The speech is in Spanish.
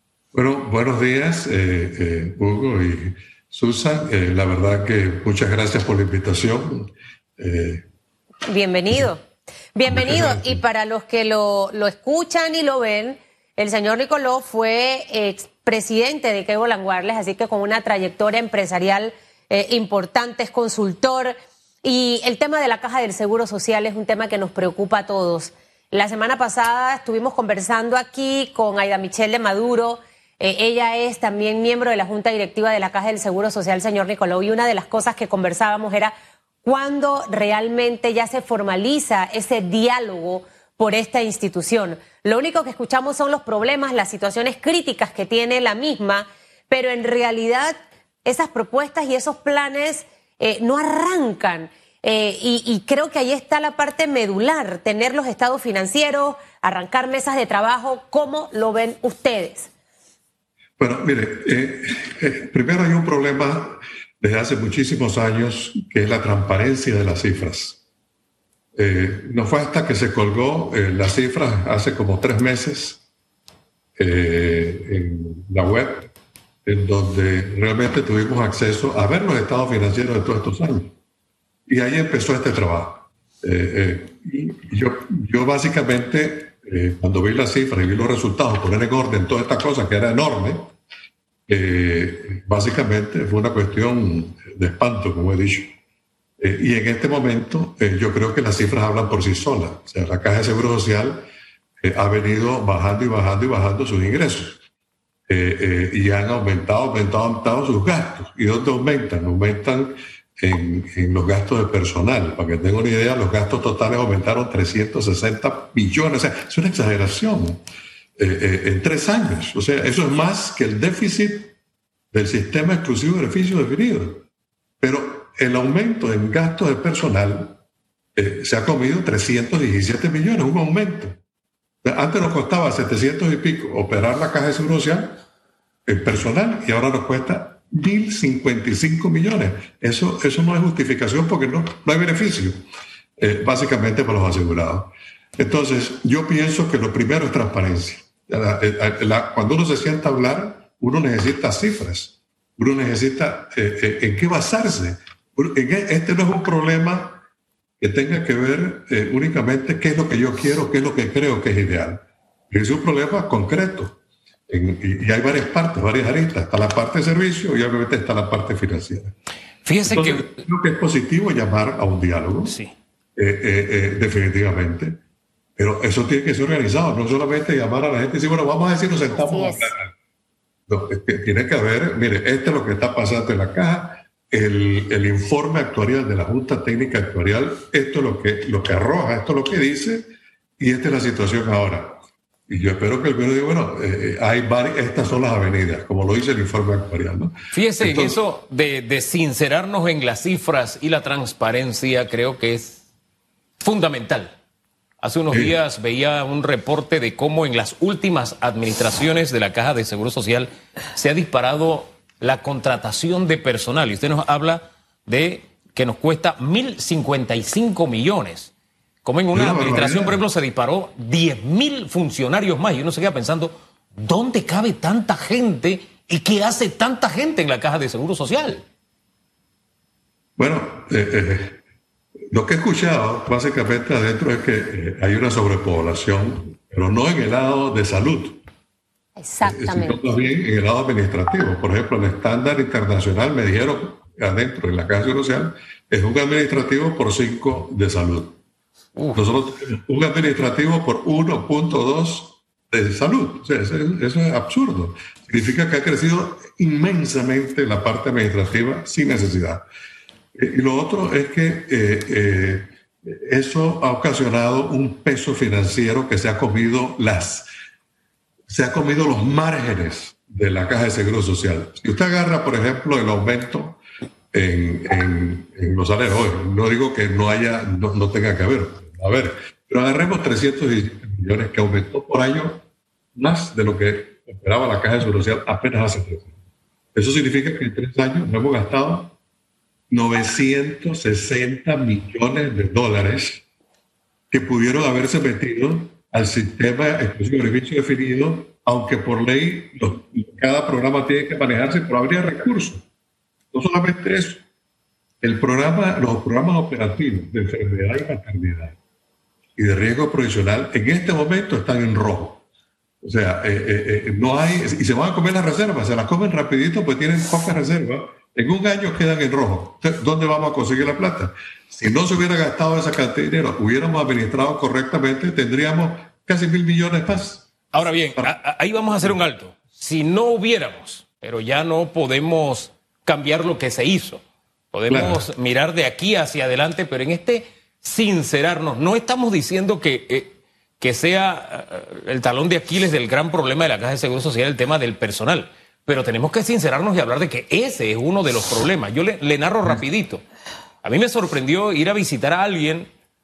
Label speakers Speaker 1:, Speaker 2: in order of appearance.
Speaker 1: Bueno, buenos días, eh, eh, Hugo y Susan. Eh, la verdad que muchas gracias por la invitación.
Speaker 2: Bienvenido. Bienvenido. Y para los que lo, lo, escuchan y lo ven, el señor Nicoló fue expresidente de Cable Languarles, así que con una trayectoria empresarial importante, es consultor. Y el tema de la caja del Seguro Social es un tema que nos preocupa a todos. La semana pasada estuvimos conversando aquí con Aida Michelle de Maduro. Eh, ella es también miembro de la Junta Directiva de la Caja del Seguro Social, señor Nicoló. Y una de las cosas que conversábamos era cuándo realmente ya se formaliza ese diálogo por esta institución. Lo único que escuchamos son los problemas, las situaciones críticas que tiene la misma, pero en realidad esas propuestas y esos planes eh, no arrancan. Eh, y, creo que ahí está la parte medular, tener los estados financieros, arrancar mesas de trabajo. ¿Cómo lo ven ustedes?
Speaker 1: Bueno, mire, eh, primero hay un problema desde hace muchísimos años que es la transparencia de las cifras. No fue hasta que se colgó las cifras hace como tres meses en la web en donde realmente tuvimos acceso a ver los estados financieros de todos estos años. Y ahí empezó este trabajo. Eh, eh, yo, yo básicamente, eh, cuando vi las cifras y vi los resultados, poner en orden toda esta cosa que era enorme, básicamente fue una cuestión de espanto, como he dicho. Y en este momento yo creo que las cifras hablan por sí solas. O sea, la Caja de Seguro Social ha venido bajando y bajando y bajando sus ingresos. Eh, eh, y han aumentado, aumentado, aumentado sus gastos. ¿Y dónde aumentan? Aumentan en, los gastos de personal. Para que tengan una idea, los gastos totales aumentaron 360 billones. O sea, es una exageración eh, en tres años. O sea, eso es más que el déficit del sistema exclusivo de beneficio definido. Pero el aumento en gastos de personal se ha comido 317 millones, un aumento. Antes nos costaba 700 y pico operar la caja de seguro social en personal y ahora nos cuesta 1.055 millones. Eso, eso no es justificación porque no, hay beneficio, eh, básicamente para los asegurados. Entonces, yo pienso que lo primero es transparencia. cuando uno se sienta a hablar, uno necesita cifras, uno necesita eh, eh, en qué basarse. E, este no es un problema que tenga que ver eh, únicamente qué es lo que yo quiero, qué es lo que creo que es ideal. Es un problema concreto. y, hay varias partes, varias aristas. Está la parte de servicio y obviamente está la parte financiera.
Speaker 3: Fíjese que...
Speaker 1: Creo que es positivo llamar a un diálogo. Sí. Eh, eh, definitivamente. Pero eso tiene que ser organizado, no solamente llamar a la gente y decir, bueno, vamos a decir, nos sentamos tiene que haber, mire, esto es lo que está pasando en la caja, el, el, informe actuarial de la Junta Técnica Actuarial, esto es lo que, lo que arroja, esto es lo que dice, y esta es la situación ahora. Y yo espero que el gobierno diga, bueno, eh, eh, hay varias, estas son las avenidas, como lo dice el informe actuarial. ¿no?
Speaker 3: Fíjese, en eso de, de sincerarnos en las cifras y la transparencia creo que es fundamental. Hace unos días veía un reporte de cómo en las últimas administraciones de la Caja de Seguro Social se ha disparado la contratación de personal. Y usted nos habla de que nos cuesta 1.055 millones. Como en una administración, por ejemplo, se disparó 10.000 funcionarios más. Y uno se queda pensando, ¿dónde cabe tanta gente y qué hace tanta gente en la caja de seguro social?
Speaker 1: Bueno, eh, eh, lo que he escuchado básicamente adentro es que eh, hay una sobrepoblación, pero no en el lado de salud.
Speaker 2: Exactamente.
Speaker 1: También en el lado administrativo. Por ejemplo, el estándar internacional, me dijeron adentro en la Casa Social, es un administrativo por 5 de salud. Nosotros un administrativo por 1.2 de salud. O sea, eso, es absurdo. Significa que ha crecido inmensamente la parte administrativa sin necesidad. Eh, y lo otro es que eh, eh, eso ha ocasionado un peso financiero que se ha comido las se ha comido los márgenes de la caja de seguro social. Si usted agarra, por ejemplo, el aumento en, los salarios, no digo que no haya, no, tenga que haber, a ver, pero agarremos 317 millones que aumentó por año más de lo que esperaba la caja de seguro social apenas hace tres años. Eso significa que en tres años hemos gastado 960 millones de dólares que pudieron haberse metido al sistema exclusivo de beneficio definido, aunque por ley cada programa tiene que manejarse, pero habría recursos. No solamente eso, el programa, los programas operativos de enfermedad y maternidad y de riesgo profesional en este momento están en rojo. O sea, eh, eh, eh, no hay, y se van a comer las reservas, se las comen rapidito, pues tienen pocas reservas. En un año quedan en rojo. ¿Dónde vamos a conseguir la plata? Si no se hubiera gastado esa cantidad de dinero, hubiéramos administrado correctamente, tendríamos casi mil millones más.
Speaker 3: Ahora bien, ahí vamos a hacer un alto. Si no hubiéramos, pero ya no podemos cambiar lo que se hizo. Podemos mirar de aquí hacia adelante, pero en este sincerarnos, no estamos diciendo que, eh, que sea eh, el talón de Aquiles del gran problema de la Caja de Seguro Social el tema del personal, pero tenemos que sincerarnos y hablar de que ese es uno de los problemas. Yo le, le narro rapidito. A mí me sorprendió ir a visitar a alguien